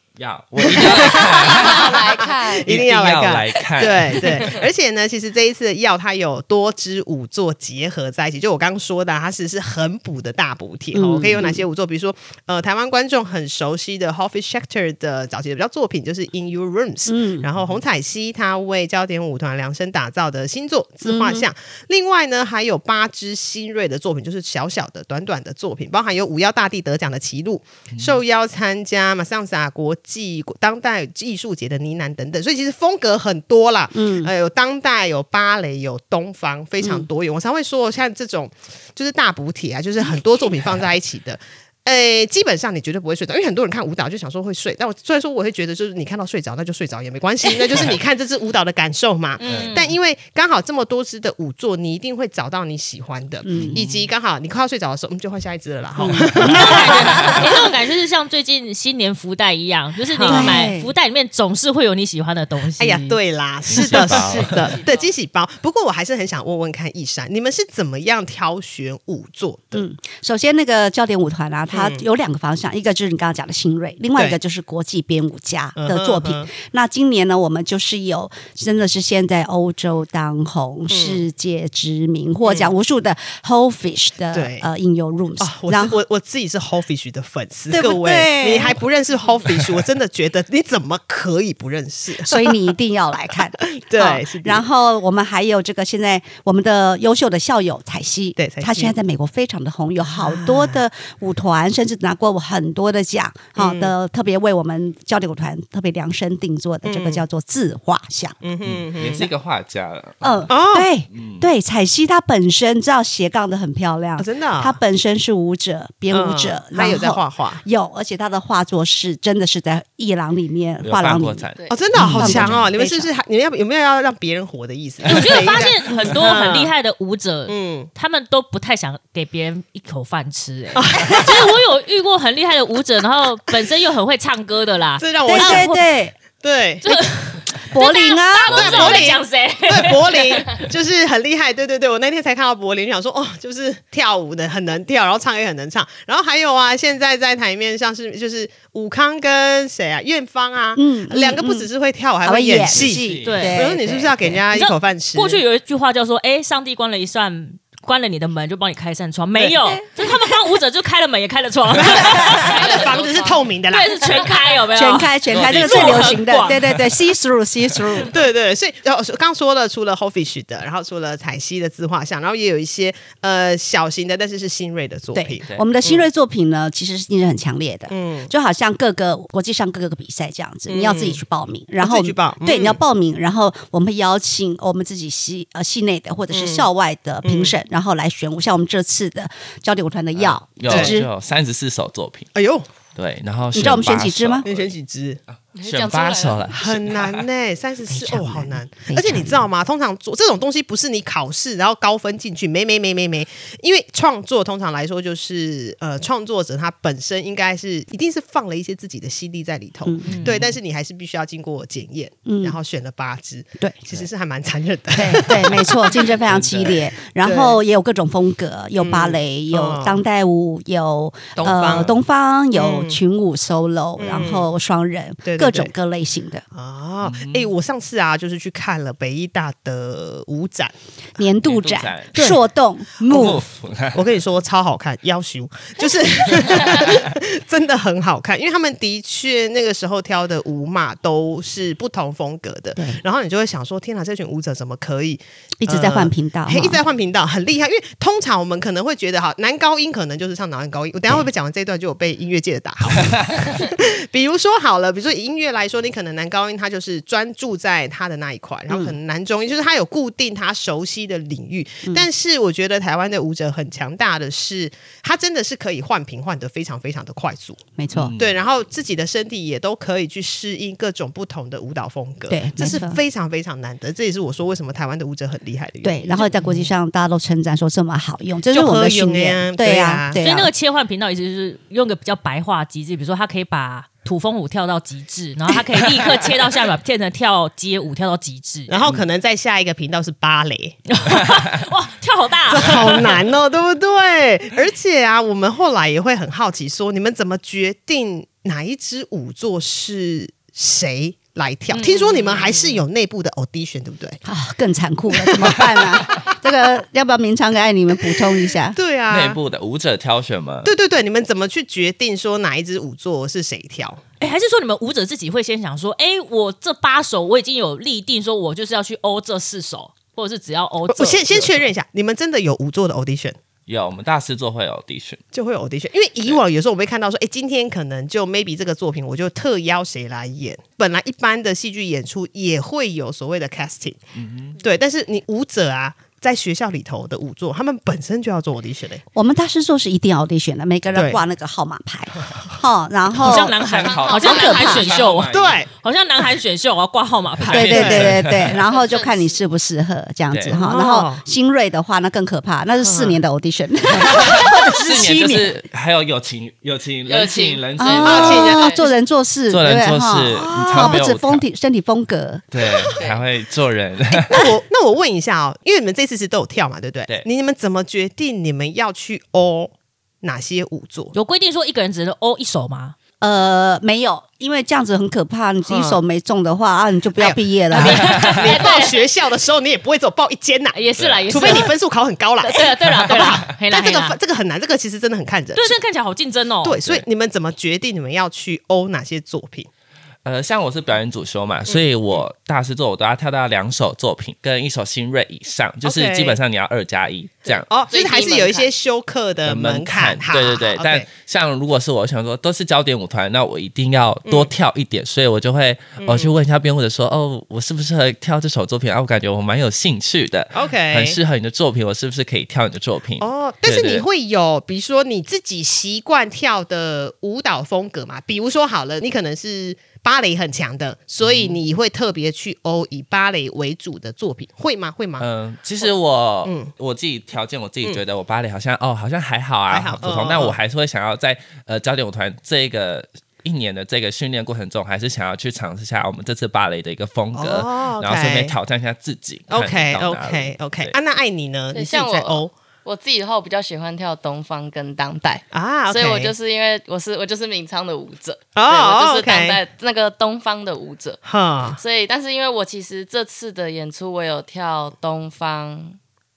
药我一定要来看，要来看， 一定要要来看来看，对对，而且呢，其实这一次的药它有多支舞作结合在一起，就我刚刚说的啊，它其实是很补的大补贴。哦。嗯我可以有哪些舞作？比如说，呃，台湾观众很熟悉的 h o f f e Schechter 的早期的比较作品，就是 In Your Rooms。嗯，然后洪彩希她为焦点舞团量身打造的新作自画嗯像，另外呢还有八支新锐的作品，就是小小的、短短的作品，包含有五幺大地得奖的齐路，嗯受邀参加马上萨国际当代艺术节的呢喃等等，所以其实风格很多啦。 嗯，呃，有当代，有芭蕾，有东方，非常多元。我常会说，像这种就是大补帖啊，就是很多作品放在一起的。呃，基本上你绝对不会睡着，因为很多人看舞蹈就想说会睡，但我虽然说我会觉得就是你看到睡着，那就睡着也没关系，那就是你看这支舞蹈的感受嘛。但因为刚好这么多支的舞作，你一定会找到你喜欢的，以及刚好你快要睡着的时候，嗯我们就换下一支了啦。哈、你哎这种感觉是像最近新年福袋一样，就是你对买福袋里面总是会有你喜欢的东 西。哎呀，，对啦，是的，包是的，对惊喜包。不过我还是很想问问看易山，你们是怎么样挑选舞作的？首先那个焦点舞团啊，它嗯有两个方向，一个就是你刚刚讲的新锐，另外一个对就是国际编舞家嗯的哼作品。嗯哼那今年呢，我们就是有真的是现在欧洲当嗯红、世界知名、获奖无数的 Whole Fish 的对呃 In Your Rooms，、啊，我然是后。我我自己是 h o f i s h 的粉丝，对不各位，对你还不认识 h o f i s h 我真的觉得你怎么可以不认识？ 所以你一定要来看，对好是的然后我们还有这个现在我们的优秀的校友彩西，对彩西啊她现在在美国非常的红，有好多的舞团，甚至拿过很多的奖，嗯好、的特别为我们焦点舞团特别量身定做的这个叫做自画像。嗯哼嗯也是一个画 家了，嗯，哦对对，彩西她本身知道斜杠的很漂亮，啊真的啊她本身是舞者、编舞者，嗯她有在然后画画有，而且她的画作是真的是在艺廊里面有画廊办里过面。展，对哦，真的哦好嗯强哦！非常你们是不是还你们要有没有要让别人活的意思？我觉得我发 现很多很厉害的舞者，嗯，他们都不太想给别人一口饭 吃、哎，就是我有遇过很厉害的舞者，然后本身又很会唱歌的啦，这让我对想对啊对，对 柏林啊，大家都知道我在讲谁。对，柏林就是很厉害，对对对，我那天才看到柏林，想说哦，就是跳舞的很能跳，然后唱也很能唱，然后还有啊，现在在台面上是就是武康跟谁啊，院芳啊，嗯嗯两个不只是会跳舞，还还会演演戏戏对我说你是不是要给人家一口饭吃？过去有一句话叫说：“哎、上帝关了一扇关了你的门就帮你开一扇窗，没有，就是他们帮舞者就开了门也开了 窗，哎他的房子是透明的啦。对，是全开，有没有？全开全开，这个最流行的，对对对，see through see through，对对，所以呃，刚说了，除了 Hoffish 的，然后除了彩西的自画像，然后也有一些呃小型的，但是是新锐的作品对。，嗯我们的新锐作品呢，其实是竞争很强烈的，嗯，就好像各个国际上各个比赛这样子，你要自己去报名，然后自己去报对，嗯你要报名，然后我们会邀请我们自己系呃系内的或者嗯是校外的评审，然后来选舞，像我们这次的焦点舞嗯团的药有这就支，有三十四首作品，哎呦，对，然后你知道我们选八几支首吗你选几支？选八 首了，很 难呢，三十四啊非常哦，好难非。常而且你知道吗？通常做这种东西不是你考试然后高分进去，没没没没没，因为创作通常来说就是呃，创作者他本身应该是一定是放了一些自己的心力在里头，对。但是你还是必须要经过检验，嗯然后选了八支，对其实是还蛮残忍的。 对对，没错，竞争非常激烈，然后也有各种风格，有芭蕾，有当代舞，有东方呃东方，有嗯群舞 solo，然后双人对对，各种对各类型的。啊，嗯哎、我上次啊，就是去看了北医大的舞 展，年度年度展展、对硕动、Move，嗯我跟你说超好看，要求就是 真的很好看，因为他们的确那个时候挑的舞码都是不同风格的，然后你就会想说，天哪，这群舞者怎么可以一直在换频道，嗯嘿，一直哈在换频道，很厉害。因为通常我们可能会觉得，哈，男高音可能就是唱男高音。我等一下会不会讲完这一段就有被音乐界的打 好？比如说好了，比如说以音乐来说，你可能男高音他就是专注在他的那一块，然后可能男中音就是他有固定他熟悉的领域。嗯但是我觉得台湾的舞者很强大的是，他真的是可以换频换的非常非常的快速。没错，对，然后自己的身体也都可以去适应各种不同的舞蹈风格，对这是没错非常非常难得，这也是我说为什么台湾的舞者很厉害的原因。对，然后在国际上大家都称赞说这么好用，这是就我们合的训用练呀，对对呀啊，对所以呀那。个切换频道其实是用个比较白话机制，比如说他可以把土风舞跳到极致，然后他可以立刻切到下面，变成跳街舞跳到极 致，然后可能在下一个频道是芭蕾，哇，跳好大、这啊！ 好难哦，对不对？而且啊，我们后来也会很好奇说，你们怎么决定哪一支舞作是谁来跳？听说你们还是有内部的 audition，对不对？啊，更残酷了，怎么 办啊？这个要不要明昌跟爱你们补充一下？对啊，内部的舞者挑选吗？对对对，你们怎么去决定说哪一支舞作是谁跳？哎，还是说你们舞者自己会先想说，哎，我这八首我已经有立定，说我就是要去欧这四首，或者是只要欧这。我先先确认一下，你们真的有舞作的 audition？有，我们大师作会有 audition，就会有 audition，因为以往有时候我们会看到说，哎，今天可能就 maybe 这个作品，我就特邀谁来演。本来一般的戏剧演出也会有所谓的 casting，、对，但是你舞者啊，在学校里头的舞作，他们本身就要做 audition 欸嘞、我们大师座是一定要 audition 的，每个人对挂那个号码牌， 哈，然后好像男孩，好哦嗯好像可男孩怕选秀哎啊，对，好像男孩选秀，我要挂号码牌。对对对对 对，对然后就看你适不适合这样子对嗯哈。哦然后新锐的话，那更可怕，那是四年的 audition， 四年就是还有友情、友情、人情、人情、啊请人哦 做人做事，做人对做不对哈事，你哦，常没不有止舞风台体身体风格，对，还会做人。那我那我问一下哦，因为你们这次是都有跳嘛，对不对？对你你们怎么决定你们要去欧哪些舞作？有规定说一个人只能欧一首 吗？呃，没有，因为这样子很可怕。你一嗯手没中的话啊，你就不哎要呦毕业了。哎你报学校的时候，你也不会只有报一间呐、啊也是啦，也是除啦。非你分数考很高啦。哎对啊了对了对了，黑啦但这黑啦个这个很难，这个其实真的很看人。对，这看起来好竞争哦。对，所以对你们怎么决定你们要去欧哪些作品？呃，像我是表演主修嘛，所以我大师作我都要跳到两首作品跟一首新锐以上，就是基本上你要二加一这样。哦，就最是低还是有一些修课的呃门槛，哈对对对，好但 OK 像如果是我想说都是焦点舞团，那我一定要多跳一点，所以我就会嗯我去问一下编舞者说，哦，我适不适合跳这首作品啊？我感觉我蛮有兴趣的 OK 很适合你的作品，我是不是可以跳你的作品？哦，但是对你对会有，比如说你自己习惯跳的舞蹈风格嘛？比如说好了，你可能是芭蕾很强的，所以你会特别去欧以芭蕾为主的作品，会吗？会吗？嗯，其实我、嗯我自己条件，我自己觉得我芭蕾好像、哦，好像还好啊，还好普通。嗯但嗯我还是会想要在呃焦点舞团这个一年的这个训练过程中，还是想要去尝试一下我们这次芭蕾的一个风格，哦，OK 然后顺便挑战一下自己。看 OK 啊到哪里 OK OK，对安娜爱你呢？对你是在像我欧我自己的话，我比较喜欢跳东方跟当代。啊所以我就是是因为我是我就是闵昌的舞者，对我哦就是当，OK，代那个东方的舞者，哈，所以但是因为我其实这次的演出我有跳东方